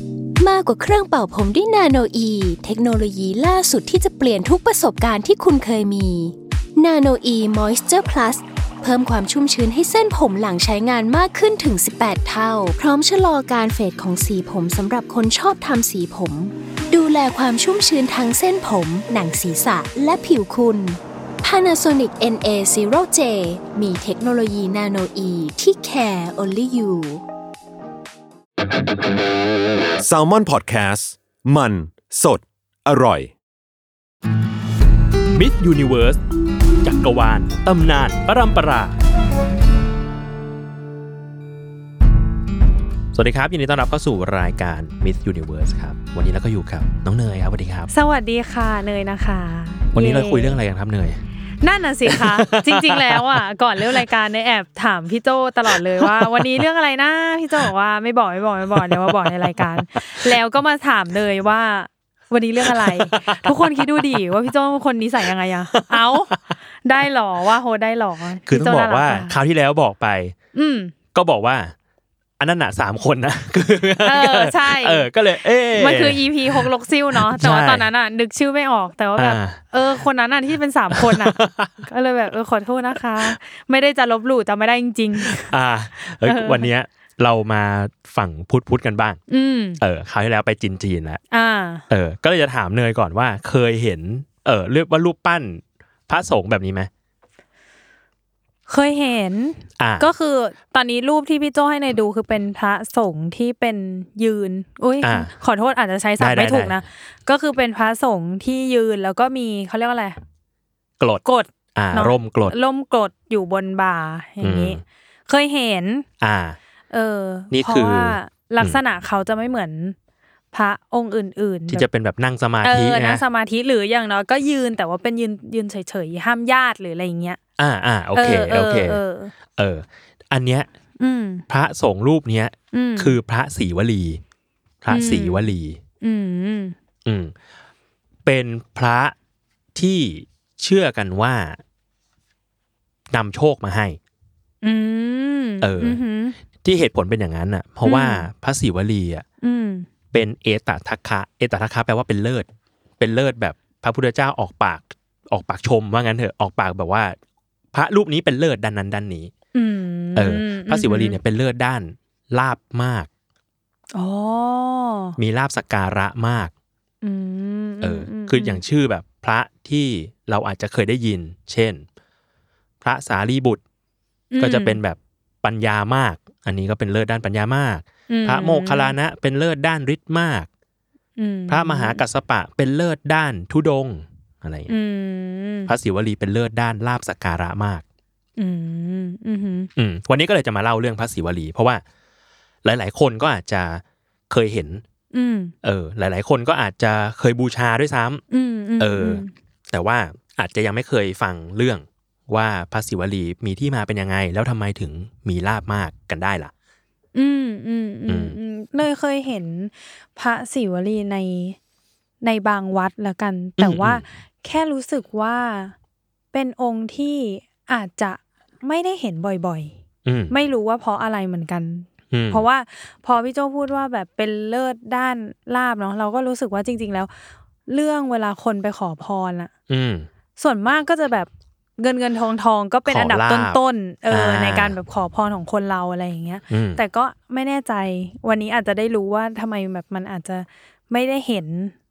มากกว่าเครื่องเป่าผมด้วยนาโนอีเทคโนโลยีล่าสุดที่จะเปลี่ยนทุกประสบการณ์ที่คุณเคยมีนาโนอีมอยส์เจอร์พลัสเพิ่มความชุ่มชื้นให้เส้นผมหลังใช้งานมากขึ้นถึง 18 เท่า พร้อมชะลอการเฟดของสีผมสำหรับคนชอบทำสีผม ดูแลความชุ่มชื้นทั้งเส้นผม หนังศีรษะและผิวคุณ Panasonic NA0J มีเทคโนโลยีนาโนอีที่ care only you s a l m o n PODCAST มันสดอร่อย มิสยูนิเวิร์สจักรวาล ตำนาน ปรัมปรา สวัสดีครับ ยินดีต้อนรับเข้าสู่รายการ Miss Universe ครับ วันนี้เราก็อยู่กับน้องเนยครับสวัสดีครับ สวัสดีค่ะเนยนะคะ วันนี้เรา ย้ คุยเรื่องอะไรกันครับเนย นั่นน่ะสิ คะ จริง ๆ แล้วอ่ะก่อนเริ่มรายการในยแอบถามพี่โจตลอดเลยว่า วันนี้เรื่องอะไรนะพี่โจบอกว่าไม่บอกไม่บอกไม่บอกเดี๋ยวมาบอกในรายการ แล้วก็มาถามเนยว่า วันนี้เรื่อง อะไร ทุกคนคิดดูดิว่าพี่โจเป็นคนนิสัยยังไงอะเอาได้หรอว่าโฮได้หรอ คือต้อง พี่ บ โจ้ อกว่า น่รัอะ คราวที่แล้วบอกไป อืม ก็บอกว่า อันนั้นน่ะสามคนนะคือ เออใช่ เออ ก็เลย เอ๊ะ มันคือ EP หกลกซิ่วเนาะแต่ว่า ใช่ ตอนนั้นอ่ะนึกชื่อไม่ออกแต่ว่าแบบ อ่า เออคนนั้นน่ะที่เป็นสามคน น่ะ ก็เลยแบบเออขอโทษนะคะ ไม่ได้จะลบหลู่แต่ไม่ได้จริง อ่าเอ้ย เออ วันเนี้ยเรามาฝั่งพูดพูดกันบ้าง ๆ อืม เออคราวที่แล้วไปจีนจีนแล้ว อ่า เออ ก็เลยจะถามเนยก่อนว่าเคยเห็น เออเรียกว่ารูปปั้นพระสงฆ์แบบนี้ไหม เคยเห็น อ่า ก็คือตอนนี้รูปที่พี่โจ้ให้ในดูคือเป็นพระสงฆ์ที่เป็นยืน อุ้ย อ่า ขอโทษอาจจะใช้ศัพท์ ได้ ไม่ถูก ได้ นะ ก็คือเป็นพระสงฆ์ที่ยืนแล้วก็มีเขาเรียกว่าอะไร กรด กด อ่า เนอะ ร่มกรด ล่มกดอยู่บนบ่าอย่างนี้ อืม เคยเห็น อ่า เออ นี่ เพราะ คือ ว่าลั อื ก ม ษณะเขาจะไม่เหมือนพระองค์อื่นๆ ที่ แบบ จะเป็นแบบนั่งสมา เอ ธิ อนั่ นะ งสมาธิหรืออย่างน้อยก็ยืนแต่ว่าเป็นยืนยืนเฉยๆห้ามญาติหรืออะไรอย่างเงี้ย อ่าอ่าโอเคโอเค เออ เออ อันเนี้ย อืม พระสงฆ์รูปเนี้ย อืม คือพระศรีวลี พระ อืม ศรีวลี อืม อืมเป็นพระที่เชื่อกันว่านำโชคมาให้ อืม เอออื อหือ ที่เหตุผลเป็นอย่างนั้นอ่ะ เพราะว่า อืม พระศิวลีอ่ะ อืม เป็นเอตทัคคะเอตทัคคะแปลว่าเป็นเลิศ เป็นเลิศแบบพระพุทธเจ้าออกปากออกปากชมว่างั้นเถอะออกปากแบบว่า พระรูปนี้เป็นเลิศด้านนั้นด้านนี้ อืม เออ พระศิวลีเนี่ยเป็นเลิศด้านลาบมาก อ๋อ มีลาบสกการะมาก อืม เอออคืออย่างชื่อแบบพระที่เราอาจจะเคยได้ยิน เช่น พระสารีบุตรก็จะเป็นแบบปัญญามาก อันนี้ก็เป็นเลิศด้านปัญญามาก อื พระโมคคัลลานะเป็นเลิศด้านฤทธิ์มาก อืม พระมหากัสสปะเป็นเลิศด้านทุดงค์อะไรอย่างเงี้ย อืม พระศิวลีเป็นเลิศด้านลาบสกการะมาก อืมอืมอืม อืมวันนี้ก็เลยจะมาเล่าเรื่องพระศิวลี เพราะว่าหลาย ๆ คนก็อาจจะเคยเห็น อืม เออ หลาย ๆ คนก็อาจจะเคยบูชาด้วยซ้ำ อืมม เออ แต่ว่าอาจจะยังไม่เคยฟังเรื่องว่าพระศิวลีมีที่มาเป็นยังไง แล้วทำไมถึงมีลาบมากกันได้ล่ะ อืมอืม อื อื ม มอืมเนยเคยเห็นพระศิวลีในในบางวัดละกัน แต่ว่า แค่รู้สึกว่าเป็นองค์ที่อาจจะไม่ได้เห็นบ่อย อืม ๆ ไม่รู้ว่าเพราะอะไรเหมือนกัน อืม เพราะว่าพอพี่โจพูดว่าแบบเป็นเลิศด้านลาบเนาะเราก็รู้สึกว่าจริง ๆ แล้ว เรื่องเวลาคนไปขอพรอะ อืม ส่วนมากก็จะแบบเงินเงินทองทองก็เป็น ขอลาบ อันดับต้นๆเอออา ในการแบบขอพรของคนเราอะไรอย่างเงี้ย อืม แต่ก็ไม่แน่ใจวันนี้อาจจะได้รู้ว่าทำไมแบบมันอาจจะไม่ได้เห็น